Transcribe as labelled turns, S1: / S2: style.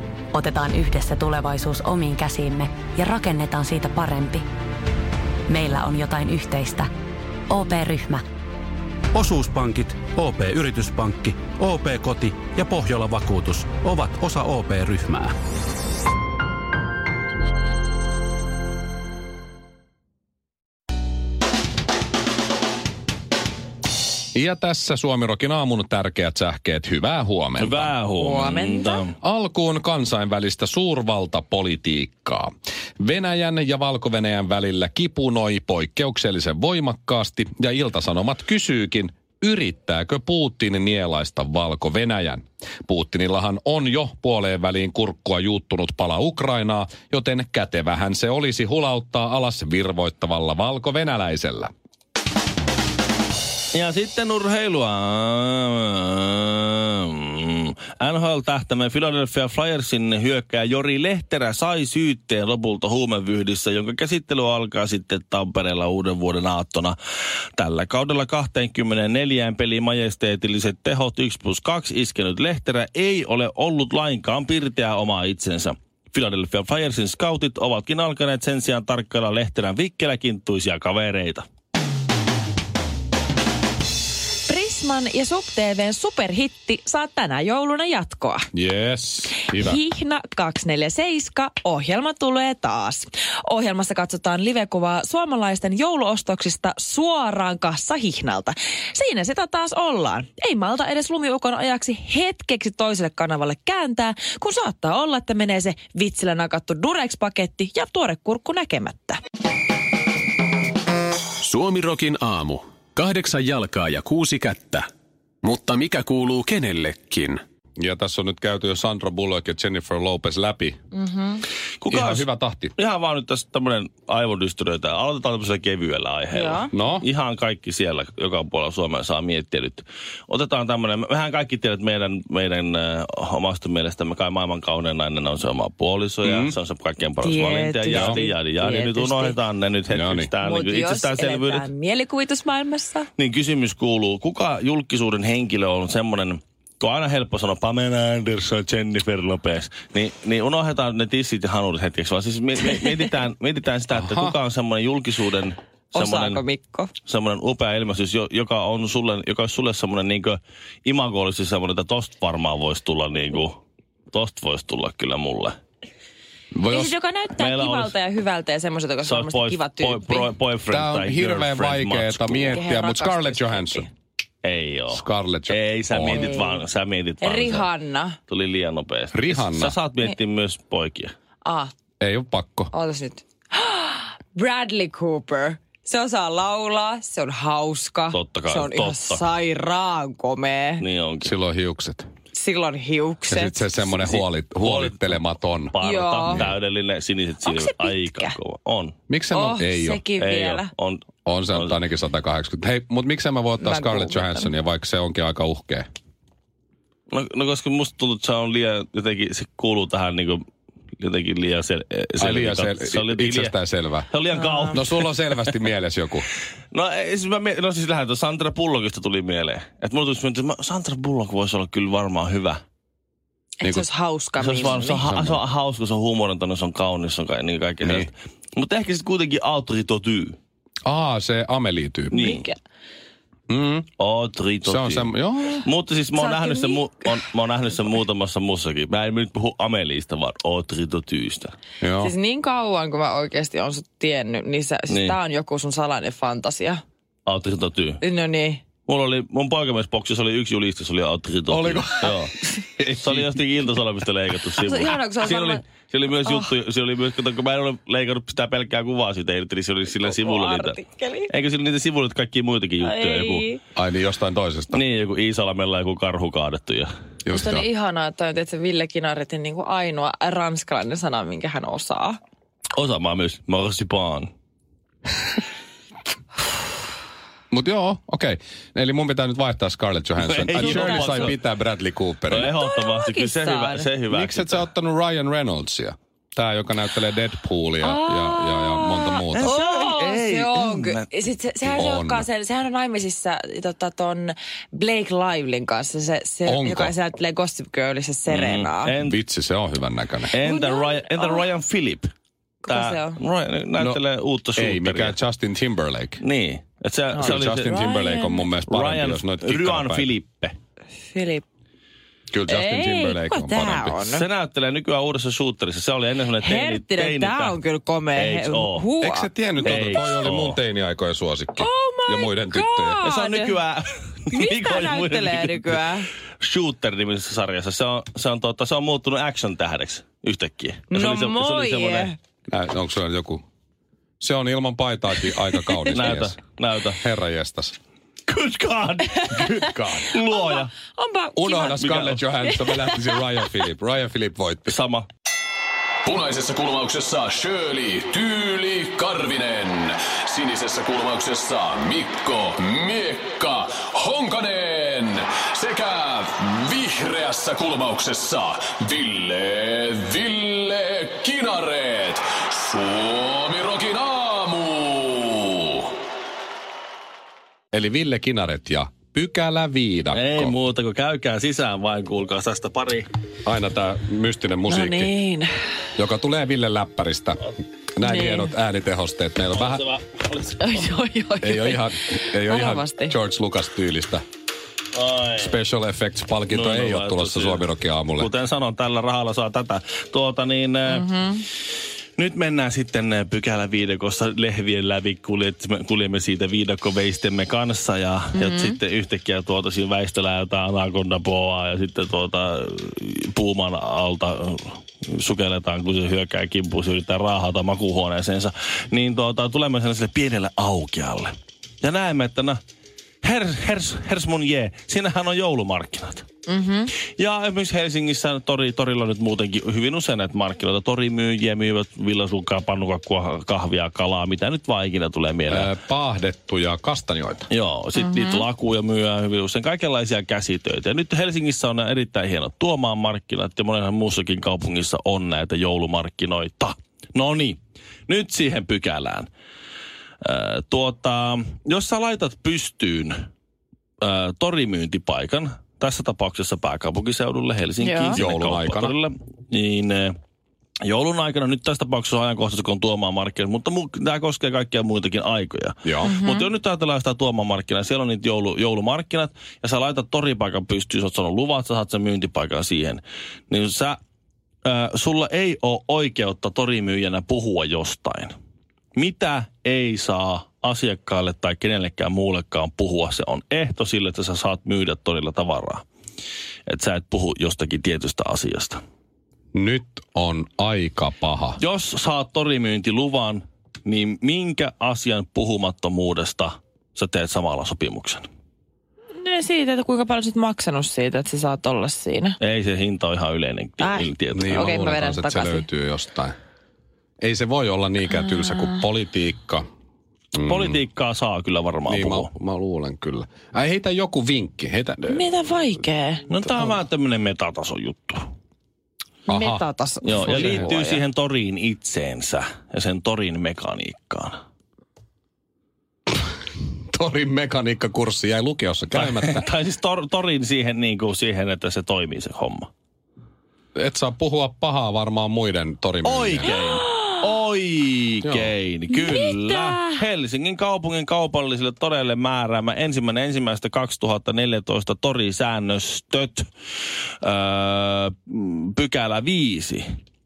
S1: Otetaan yhdessä tulevaisuus omiin käsiimme ja rakennetaan siitä parempi. Meillä on jotain yhteistä. OP-ryhmä.
S2: Osuuspankit, OP-yrityspankki, OP-koti ja Pohjola-vakuutus ovat osa OP-ryhmää.
S3: Ja tässä Suomirokin aamun tärkeät sähkeet. Hyvää huomenta.
S4: Hyvää huomenta. huomenta.
S3: Alkuun kansainvälistä suurvaltapolitiikkaa. Venäjän ja valko välillä kipunoi poikkeuksellisen voimakkaasti ja Iltasanomat kysyykin, yrittääkö Putin nielaista Valko-Venäjän. Putinillahan on jo puoleen väliin kurkkua juuttunut pala Ukrainaa, joten kätevähän se olisi hulauttaa alas virvoittavalla valko-venäläisellä.
S4: Ja sitten urheilua. NHL-tähtämme Philadelphia Flyersin hyökkää Jori Lehterä sai syytteen lopulta huumevyhdissä, jonka käsittely alkaa sitten Tampereella uuden vuoden aattona. Tällä kaudella 24 pelin majesteetilliset tehot 1 plus 2 iskenyt Lehterä ei ole ollut lainkaan pirteä oma itsensä. Philadelphia Flyersin scoutit ovatkin alkaneet sen sijaan tarkkailla Lehterän vikkeläkinttuisia kavereita.
S5: Prisman ja SubTVn superhitti saa tänä jouluna jatkoa.
S3: Yes, hyvä.
S5: Hihna 247, ohjelma tulee taas. Ohjelmassa katsotaan livekuvaa suomalaisten jouluostoksista suoraan kassa hihnalta. Siinä sitä taas ollaan. Ei malta edes lumiukon ajaksi hetkeksi toiselle kanavalle kääntää, kun saattaa olla, että menee se vitsillä nakattu Durex-paketti ja tuore kurkku näkemättä.
S6: Suomirokin aamu. Kahdeksan jalkaa ja kuusi kättä. Mutta mikä kuuluu kenellekin?
S3: Ja tässä on nyt käyty jo Sandra Bullock ja Jennifer Lopez läpi. Mm-hmm.
S4: Kuka
S3: Ihan
S4: olisi-
S3: hyvä tahti.
S4: Ihan vaan nyt tässä tämmönen aivodystyröitä. Aloitetaan tämmöisellä kevyellä aiheella.
S5: Joo.
S3: No,
S4: Ihan kaikki siellä, joka puolella Suomea saa miettiä nyt. Otetaan tämmöinen, mehän kaikki tiedät meidän, meidän äh, omasta mielestämme kai maailman kaunein nainen on se oma puoliso ja
S3: Mm.
S4: se on se kaikkein paras
S5: Tietysti.
S4: valinta ja jadi jadi jadi. Nyt
S5: Tietysti.
S4: unohdetaan ne nyt
S3: No niin.
S4: hetkeksi täällä.
S5: Mut
S4: Niin
S5: jos
S4: itsestäänselvyydet.
S5: eletään mielikuvitusmaailmassa,
S4: Niin kysymys kuuluu, kuka julkisuuden henkilö on semmoinen, kun on aina helppo sanoa Pamela Anderson, Jennifer Lopez, niin, niin unohdetaan ne tissit ja hanurit hetkeksi, vaan siis mi- mi- mietitään, mietitään sitä, että
S3: Aha.
S4: kuka on semmoinen julkisuuden
S5: osaako
S4: semmoinen,
S5: Mikko?
S4: semmoinen upea ilmestys, jo- joka on sulle, joka on sulle semmoinen niin imagollisesti semmoinen, että tosta varmaan voisi tulla niin kuin, tosta voisi tulla kyllä mulle.
S3: voi
S5: Niin
S3: jos,
S5: siis joka näyttää
S4: meillä
S5: kivalta
S4: olisi-
S5: ja hyvältä ja semmoiselta, joka on
S4: Se olisi
S5: semmoista
S4: boy,
S5: kiva
S4: boy,
S5: tyyppi.
S4: boy, boyfriend
S3: tämä on
S4: tai
S3: hirveän
S4: girlfriend
S3: vaikeeta
S4: matsku.
S3: miettiä,
S5: Kehen
S3: mutta Scarlett
S5: rakastus
S3: Johansson.
S4: Ei oo.
S3: Scarlett Johansson.
S4: Ei, sä
S3: On.
S4: mietit vaan, sä mietit vaan. sen.
S5: Rihanna.
S4: Tuli liian nopeasti.
S3: Rihanna.
S4: Sä saat miettiä
S5: Niin.
S4: myös poikia.
S5: Ah,
S3: Ei ole pakko.
S5: ootas nyt. Bradley Cooper. Se osaa laulaa, se on hauska.
S4: Totta kai,
S5: se on ihan
S4: totta.
S5: sairaan komea. Niin.
S4: Niin onkin.
S3: Silloin hiukset.
S5: Silloin
S3: Ja
S5: hiukset.
S3: sitten se semmoinen huolit, huolittelematon.
S4: Parta,
S5: Joo.
S4: täydellinen, siniset
S5: Onko se
S4: silmät, aika
S5: pitkä?
S4: kova. On.
S3: Miksi en
S5: oh,
S3: ole? Ei ole.
S5: sekin
S4: Ei
S5: vielä.
S4: oo. On.
S3: On se nyt ainakin 180. Hei, mutta miksei mä voi ottaa
S5: Mä
S3: Scarlett
S5: googletan.
S3: Johanssonia, vaikka se onkin aika uhkea.
S4: No, no, koska musta tuntuu, että se on liian, jotenkin, se kuuluu tähän niinku, jotenkin liian sel,
S3: Ai liian
S4: selvikat- se on
S3: sel-
S4: jotenkin liian,
S3: itsestään selvä.
S4: se on liian kauan. No,
S3: No sulla on selvästi mielessä joku.
S4: no, ei, siis mä, mie- no siis lähdetään, Sandra Bullockista tuli mieleen. Että mulla tuli mieleen, että mä- Sandra Bullock voisi olla kyllä varmaan hyvä.
S5: Että se olisi hauska
S4: Niinku Se on, vaan, se on,
S5: mimmi.
S4: ha- se on hauska, se on huumorintainen, se on kaunis, se on ka- niin kaikki niin. Mutta ehkä sitten kuitenkin autoritoty.
S3: Aa, se Amelie-tyyppi.
S4: Niin.
S5: Mikä?
S3: Se
S4: Autoritoty.
S3: on se, joo.
S4: Mutta siis mä oon,
S5: Sä oot
S4: nähnyt sen,
S5: niin-
S4: mu- on, mä oon nähnyt sen muutamassa muussakin. Mä en nyt puhu Ameliista, vaan Otritotyistä.
S3: joo.
S5: Siis niin kauan, kun mä oikeasti on sut tiennyt, niin, sä, siis
S4: Niin.
S5: tää on joku sun salainen fantasia.
S4: Otritoty.
S5: No niin.
S4: Mulla oli, mun paikamiesboksissa oli yksi juliste, se oli Otritoty.
S3: Oliko?
S4: Joo. se oli jostakin iltasanomista leikattu sivu.
S5: on ihanaa, kun se on Ah.
S4: Siellä oli,
S5: varmaan-
S4: siellä oli myös juttu, siellä oli myös, kato, kun mä en ole leikannut sitä pelkkää kuvaa siitä, irti, niin siellä oli sillä sivulla niitä.
S5: Artikkeli.
S4: Eikö sillä niitä sivulla kaikki muitakin juttuja? Joku,
S5: Ei.
S3: Ai niin, jostain toisesta.
S4: niin, joku Iisalamella joku karhu kaadettu ja...
S3: Just
S5: Musta
S3: joo.
S5: oli ihanaa, että toi on tietysti Ville Kinaretin niin kuin ainoa ranskalainen sana, minkä hän osaa.
S4: Osaamaan myös marsipan.
S3: Mut joo, okei. Eli mun pitää nyt vaihtaa Scarlett Johansson.
S4: Ei
S3: Ai,
S4: sun
S3: Shirley
S4: pitää.
S3: sai pitää Bradley
S4: No
S3: Cooperin.
S4: ehdottomasti, kyllä se
S5: Todellakin
S4: hyvä, se hyvä.
S3: Miksi et sä ottanut Ryan Reynoldsia? Tää, joka näyttelee Deadpoolia ja, ja, ja monta muuta.
S5: Oh, se on on kyllä. Sit se, sehän,
S3: On.
S5: on. Joka, sen, sehän on naimisissa tota, ton Blake Livelin kanssa, se, se
S3: Onko?
S5: joka esittelee Gossip Girlissa Serenaa. Mm,
S4: En,
S3: Vitsi, se on hyvän näköinen.
S4: entä,
S5: No ne on-
S4: Ryan, entä
S5: oh.
S4: Ryan Phillip?
S5: se on?
S4: Ryan, näyttelee no, uutta
S3: Ei
S4: shooteria.
S3: mikään Justin Timberlake.
S4: Niin. Et se, se oli
S3: Justin
S5: se-
S3: Timberlake on mun mielestä parempi,
S4: Ryan,
S3: jos noit
S4: Ryan
S3: kikkarapäitä-
S4: Philippe.
S5: Philip.
S3: Kyllä Justin
S5: Ei,
S3: Timberlake
S5: kuka
S3: on
S5: tää
S3: parempi.
S5: on?
S4: Se näyttelee nykyään uudessa shooterissa. Se oli ennen semmoinen teini,
S5: Herttinen,
S4: teini
S5: tää on kyllä komea
S4: Eiks
S5: he-
S4: oo?
S5: huo.
S3: Eikö se tiennyt,
S4: Ei.
S3: että toi oli mun
S4: Oo.
S3: teiniaikojen suosikki?
S5: Oh my
S3: ja muiden
S5: God!
S3: tyttöjen.
S4: Ja se on
S5: Aade.
S4: nykyään...
S5: Mistä
S4: Mikon ja
S5: hän
S4: muiden
S5: näyttelee
S4: tyttöjen.
S5: nykyään?
S4: Shooter-nimisessä sarjassa. Se on, se on, tota, se on muuttunut action-tähdeksi yhtäkkiä. Ja se
S5: No
S4: oli se- se oli
S5: moi!
S4: semmoinen-
S3: Nä, onko se joku? Se on ilman paitaakin aika kaunis
S4: Näytä,
S3: mies.
S4: näytä.
S3: Herra jestas.
S4: Good God! Good God! Luoja.
S5: Onpa
S3: Unohda
S5: kiva. No
S3: Scarlett Johansson, mä lähtisin Ryan Philip. Ryan Philip voitti.
S4: Sama.
S6: Punaisessa kulmauksessa Shirley Tyyli Karvinen. Sinisessä kulmauksessa Mikko Miekka Honkanen. Sekä vihreässä kulmauksessa Ville Ville Kinareet. Suomi Rokin aamu.
S3: Eli Ville Kinaret ja Pykälä Viidakko.
S4: Ei muuta kuin käykää sisään vain, kuulkaa tästä pari.
S3: Aina tämä mystinen
S5: No
S3: musiikki,
S5: niin.
S3: joka tulee Ville Läppäristä. Näin
S5: Niin.
S3: hienot äänitehosteet. Meillä on vähän,
S5: Oi, oi, oi.
S3: ei ole ihan, ei ole ihan
S5: Varmasti.
S3: George Lucas tyylistä.
S4: Ai.
S3: Special Effects-palkinto
S4: No, no,
S3: ei ole
S4: laitu
S3: tulossa
S4: siihen.
S3: Suomirokin aamulle.
S4: Kuten sanon, tällä rahalla saa tätä. Tuota niin, mm-hmm. nyt mennään sitten eh, pykälä viidekossa lehvien läpi. Kuljemme, kuljemme siitä viidakkoveistemme kanssa ja, mm-hmm. ja sitten yhtäkkiä tuota siinä väistöllä jotain anakondapoa ja sitten tuota puuman alta eh, sukelletaan, kun se hyökkää kimppuun, se yrittää raahata makuuhuoneeseensa. Niin tuota, tulemme sellaiselle pienelle aukealle. Ja näemme, että no, hers, hers, hers mun jee, siinähän on joulumarkkinat. Ja esimerkiksi Helsingissä tori, torilla on nyt muutenkin hyvin usein näitä markkinoita. Torimyyjiä myyvät villasulkaa, pannukakkua, kahvia, kalaa, mitä nyt vaan ikinä tulee mieleen.
S3: Ää, Paahdettuja kastanjoita.
S4: Joo, sitten mm-hmm. niitä lakuja myyvät hyvin usein, kaikenlaisia käsitöitä. Ja nyt Helsingissä on nämä erittäin hienot tuomaan markkinat ja monenhan muussakin kaupungissa on näitä joulumarkkinoita. No niin, nyt siihen pykälään. Ö, tuota, jos sä laitat pystyyn ö, torimyyntipaikan, tässä tapauksessa pääkaupunkiseudulle, Helsinkiin,
S5: Joo.
S4: sinne
S3: Joulun aikana.
S4: kauppatorille, Niin ö, joulun aikana, nyt tässä tapauksessa on ajankohtaisesti, kun on tuomaan markkinat, mutta mu- tämä koskee kaikkia muitakin aikoja.
S3: Joo. Mm-hmm.
S4: Mutta jos nyt ajatellaan sitä tuomamarkkinaa, siellä on niitä joulu, joulumarkkinat, ja sä laitat toripaikan pystyyn, sä oot saanut luvat, sä saat sen myyntipaikan siihen. Niin sä, ää, sulla ei ole oikeutta torimyyjänä puhua jostain. Mitä ei saa asiakkaalle tai kenellekään muullekaan puhua, se on ehto sille, että sä saat myydä torilla tavaraa. Että sä et puhu jostakin tietystä asiasta.
S3: Nyt on aika paha.
S4: Jos saat torimyyntiluvan, niin minkä asian puhumattomuudesta sä teet samalla sopimuksen?
S5: Ne siitä, että kuinka paljon sä oot maksanut siitä, että sä saat olla siinä.
S4: Ei se hinta ole ihan yleinen
S5: Äh.
S4: äh. tieto.
S3: Niin,
S4: Niin.
S3: mä
S5: Okei, mä
S3: luulen
S5: vedän
S3: kans,
S5: sen
S3: että se
S5: takaisin.
S3: löytyy jostain. Ei se voi olla niinkään tylsä kuin politiikka.
S4: Politiikkaa saa kyllä varmaan niin,
S3: Niin mä,
S4: puhua.
S3: mä luulen kyllä. Ai heitä joku vinkki. Heitä,
S5: Mitä vaikea?
S4: No tämä on vähän tämmöinen metatason juttu.
S3: Aha.
S5: Metatas.
S4: Joo, ja
S5: Voi
S4: liittyy
S5: luoja.
S4: siihen toriin itseensä ja sen torin mekaniikkaan.
S3: Torin mekaniikkakurssi jäi lukiossa käymättä.
S4: tai siis tor, torin siihen, niin kuin siihen, että se toimii se homma.
S3: Et saa puhua pahaa varmaan muiden torin
S4: Oikein. Oikein, kyllä. Helsingin kaupungin kaupallisille todelle määräämä ensimmäinen ensimmäistä 2014 torisäännöstöt öö, mm, pykälä 5.